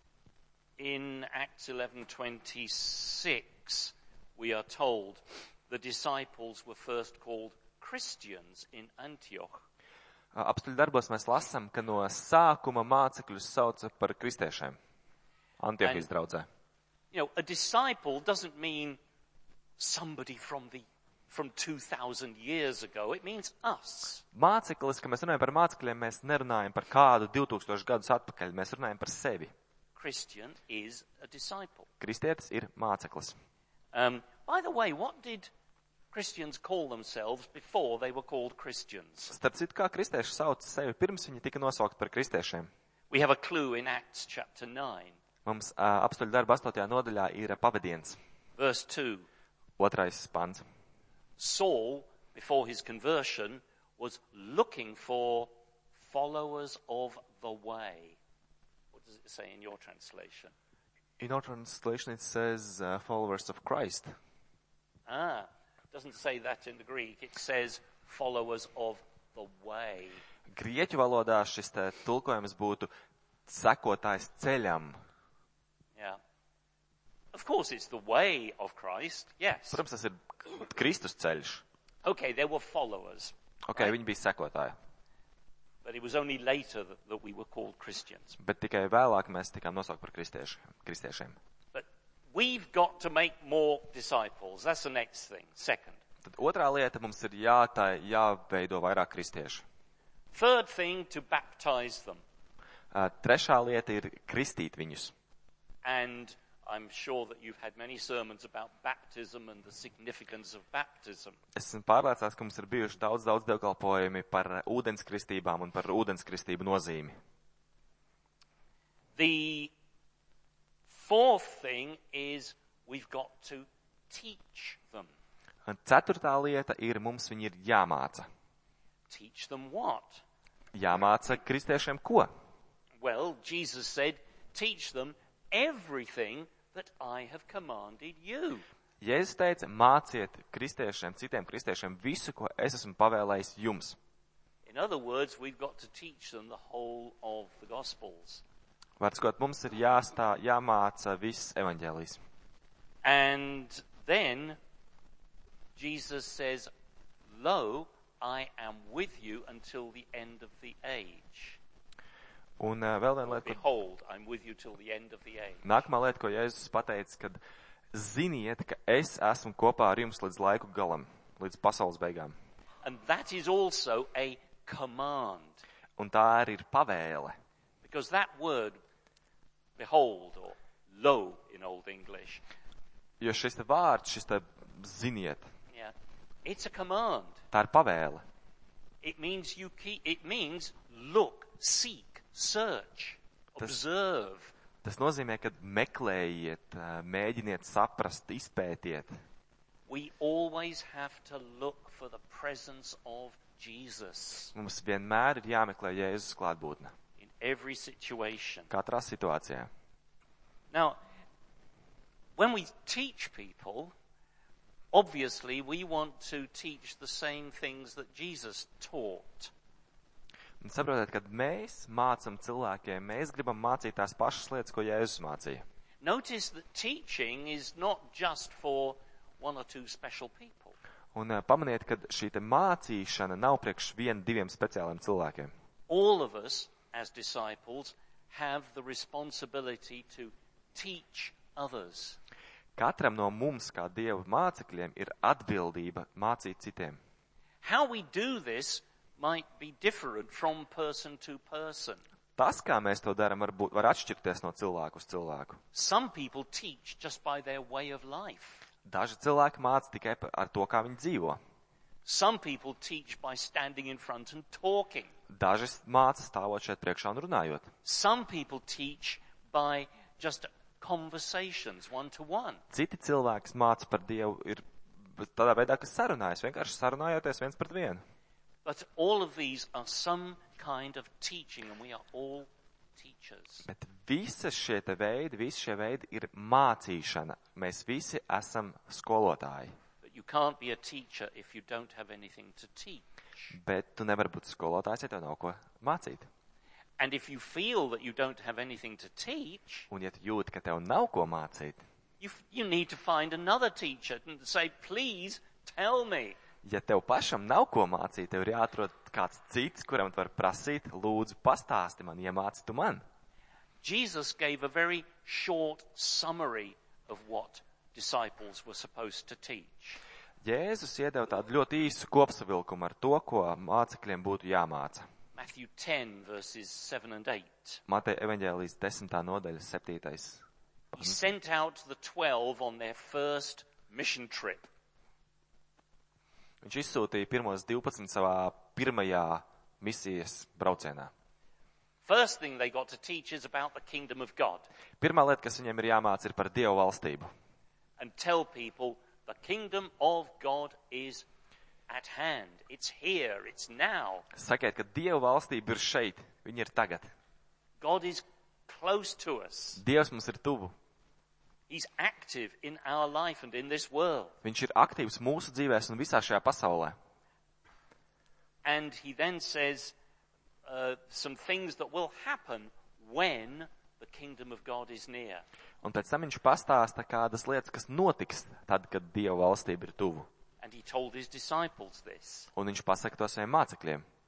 in Acts 11:26, we are told the disciples were first called Christians in Antioch. Apstuļu darbos mēs lasām, ka no sākuma mācekļus sauca par kristiešiem. Antiohijas draudzē. You know, a disciple doesn't mean somebody from the from 2,000 years ago. It means us. Māceklis, kad mēs runājam par mācekļiem, mēs nerunājam par kādu 2000 gadus atpakaļ, mēs runājam par sevi. Christian is a disciple. Kristietis ir māceklis. Um, by the way, what did Christians call themselves before they were called Christians. Starp citu, kā kristieši sauca sevi pirms viņi tika nosaukti par kristiešiem. We have a clue in Acts chapter 9, Mums ā, apstuļu darba 8. nodaļā ir pavadiens, verse 2. otrais pants. Saul, before his conversion, was looking for followers of the way. What does it say in your translation? In our translation it says uh, followers of Christ. Ah, it doesn't say that in the Greek. It says followers of the way. Grieķu valodā šis te tulkojums būtu sekotājs ceļam. Yeah. Of course, it's the way of Christ. Yes. Protams, tas ir Kristus ceļš. Okay, there were followers, Ok, viņi bija sekotāji, but it was only later that, that we were called Christians. bet tikai vēlāk mēs tikām nosaukt par kristieši, kristiešiem. But we've got to make more disciples. That's the next thing. Second. Tad otrā lieta mums ir jātai, jāveido vairāk kristiešu. Third thing, to baptize them. Ā, Trešā lieta ir kristīt viņus. And I'm sure that you've had many sermons about baptism and the significance of baptism. Es esmu pārliecināts, ka mums ir bijuši daudz, daudz dievkalpojumi par ā, ūdenskristībām un par ūdenskristību nozīmi. The fourth thing is we've got to teach them. Un ceturtā lieta ir, mums viņi ir jāmāca. Teach them what? Jāmāca kristiešiem ko? Well, Jesus said, teach them everything that I have commanded you. Jēzus teica, māciet kristiešiem, citiem kristiešiem visu, ko es esmu pavēlējis jums. In other words, we've got to teach them the whole of the Gospels. Vārdsakot, mums ir jāstā, jāmāca viss evaņģēlijs. And then Jesus says, Lo, I am with you until the end of the age. Un ā, vēl viena lieta, Behold, I'm with you till the end of the age. ko, nākamā lieta, ko Jēzus pateica, kad ziniet, ka es esmu kopā ar jums līdz laiku galam, līdz pasaules beigām. And that is also a command, Un tā arī ir pavēle. because that word, behold, or lo in Old English, Jo šis te vārds, šis te ziniet, yeah, it's a command. tā ir pavēle. It means you keep, it means look, seek, search, Does- observe. Tas nozīmē, ka meklējiet, ā, mēģiniet saprast, izpētiet. We always have to look for the presence of Jesus Mums vienmēr ir jāmeklē Jēzus klātbūtne. in every situation. Katrā situācijā. Now, when we teach people, obviously we want to teach the same things that Jesus taught. Un saprotiet, kad mēs mācam cilvēkiem, mēs gribam mācīt tās pašas lietas, ko Jēzus mācīja. Notice that teaching is not just for one or two special people. Un ā, pamaniet, ka šī te mācīšana nav priekš vien diviem speciāliem cilvēkiem. All of us, as disciples, have the responsibility to teach others. Katram no mums, kā Dieva mācekļiem, ir atbildība mācīt citiem. How we do this might be different from person to person. Tas, kā mēs to darām, varbūt var atšķirties no cilvēku uz cilvēku. Some people teach just by their way of life. Daži cilvēki māca tikai pa- ar to, kā viņi dzīvo. Some people teach by standing in front and talking. Daži māca stāvot šeit priekšā un runājot. Some people teach by just conversations, one to one. Citi cilvēki māca par Dievu ir tādā veidā, ka sarunājas, vienkārši sarunājoties viens pret vienu. But all of these are some kind of teaching, and we are all teachers. Bet visas šie te veidi, visi šie veidi ir mācīšana. Mēs visi esam skolotāji. But you can't be a teacher if you don't have anything to teach. Bet tu nevari būt skolotājs, ja tev nav ko mācīt. And if you feel that you don't have anything to teach, Un ja tu jūti, ka tev nav ko mācīt, you, f- you need to find another teacher and say, please tell me. ja tev pašam nav ko mācīt, tev ir jāatrod kāds cits, kuram tu vari prasīt, lūdzu, pastāsti man, iemāci tu man. Jesus gave a very short summary of what disciples were supposed to teach. Jēzus iedeva tādu ļoti īsu kopsavilkumu ar to, ko mācekļiem būtu jāmāca. Matthew 10, verses 7 and 8. Mateja evaņģēlijas 10. nodaļa 7. He sent out the twelve on their first mission trip. Viņš izsūtīja pirmos 12 savā pirmajā misijas braucienā. First thing they got to teach is about the kingdom of God Pirmā lieta, kas viņiem ir jāmāca, ir par Dievu valstību. and tell people the kingdom of God is at hand. It's here, it's now. Sakiet, ka Dievu valstība ir šeit, viņa ir tagad. God is close to us. Dievs mums ir tuvu. He's active in our life and in this world. Viņš ir aktīvs mūsu dzīvēs un visā šajā pasaulē. And he then says uh, some things that will happen when the kingdom of God is near. Un pēc tam viņš pastāsta kādas lietas, kas notiks tad, kad Dieva valstība ir tuvu. And he told his disciples this Un viņš pasaka to saviem mācekļiem.